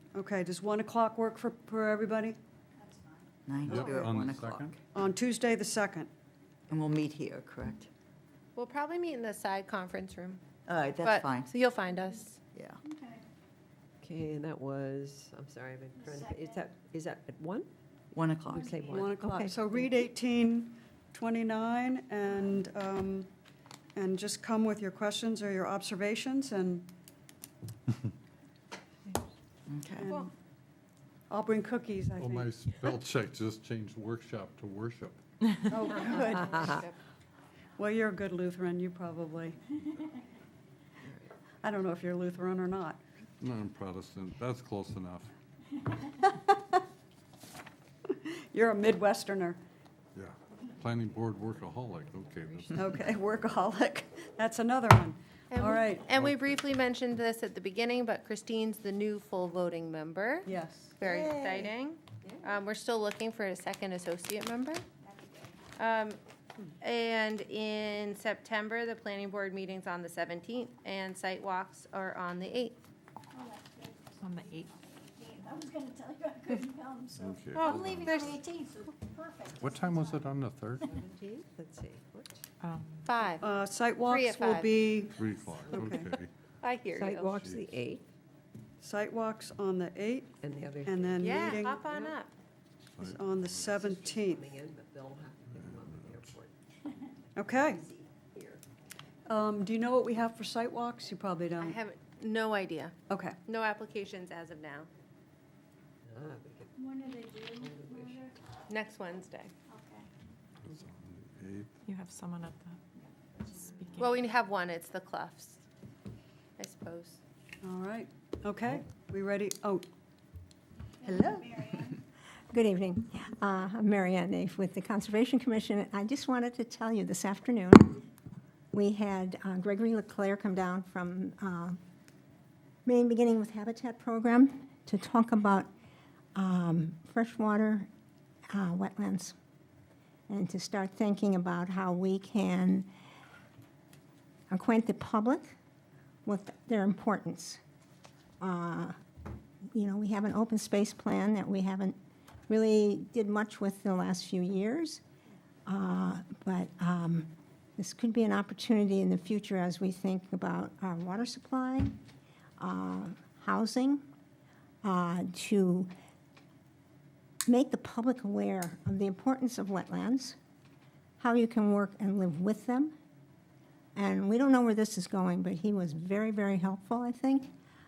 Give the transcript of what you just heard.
okay, does 1 o'clock work for, for everybody? That's fine. Nine to Yep, two at on the one o'clock. second. On Tuesday, the 2nd. And we'll meet here, correct? We'll probably meet in the side conference room. All right, that's but- fine, So you'll find us. yeah. Okay. Okay, and that was, I'm sorry, I've been trying to, is that, is that at one? One o'clock. You say one. 1 o'clock. Okay. So read 1829 and, um, and just come with your questions or your observations, and Okay. Cool. I'll bring cookies, I Well, Oh, my think. spell check just changed workshop to worship. Oh, good. Well, you're a good Lutheran, you probably. I don't know if you're Lutheran or not. No, I'm Protestant, that's close enough. You're a Midwesterner. Yeah. Planning board workaholic, okay. that's- Okay, workaholic. That's another one. And All we- right, And we briefly mentioned this at the beginning, but Christine's the new full voting member. yes. Very exciting. Um, We're still looking for a second associate member. Um, And in September, the planning board meeting's on the 17th, and site walks are on the 8th. On the 8th. I was gonna tell you I couldn't come, so Okay. Oh, I'm leaving on there's- the eighteenth, so perfect. Mm. What time was it on the third? Seventeenth, let's see, what? Um, Five, Uh, Site Three walks at will five. be, Three o'clock, Okay. okay. I hear you. Sidewalk's the eighth, site walks on the 8th, and the other and then Yeah, meeting hop on up. is on the 17th. coming in, but they'll have to pick them up at the airport. Okay. Um, Do you know what we have for site walks? You probably I don't. have no idea. Okay, No applications as of now. Ah, we could- When are they doing, Mother? Next Wednesday. Okay. It's on the eighth. You have someone at the speaking. Well, we have one, it's the Cloughs, I suppose. all right. Okay, we ready? Oh, Hello. Mary Ann? Good evening. Uh, I'm Mary Ann Naif with the Conservation Commission. I just wanted to tell you this afternoon, we had uh, Gregory Leclaire come down from uh, Maine Beginning with Habitat Program to talk about um, freshwater uh, wetlands and to start thinking about how we can acquaint the public with their importance. Uh, you know, we have an open space plan that we haven't really did much with in the last few years. Uh, But um, this could be an opportunity in the future as we think about our water supply, uh, housing, uh, to make the public aware of the importance of wetlands, how you can work and live with them. And we don't know where this is going, but he was very, very helpful, I think.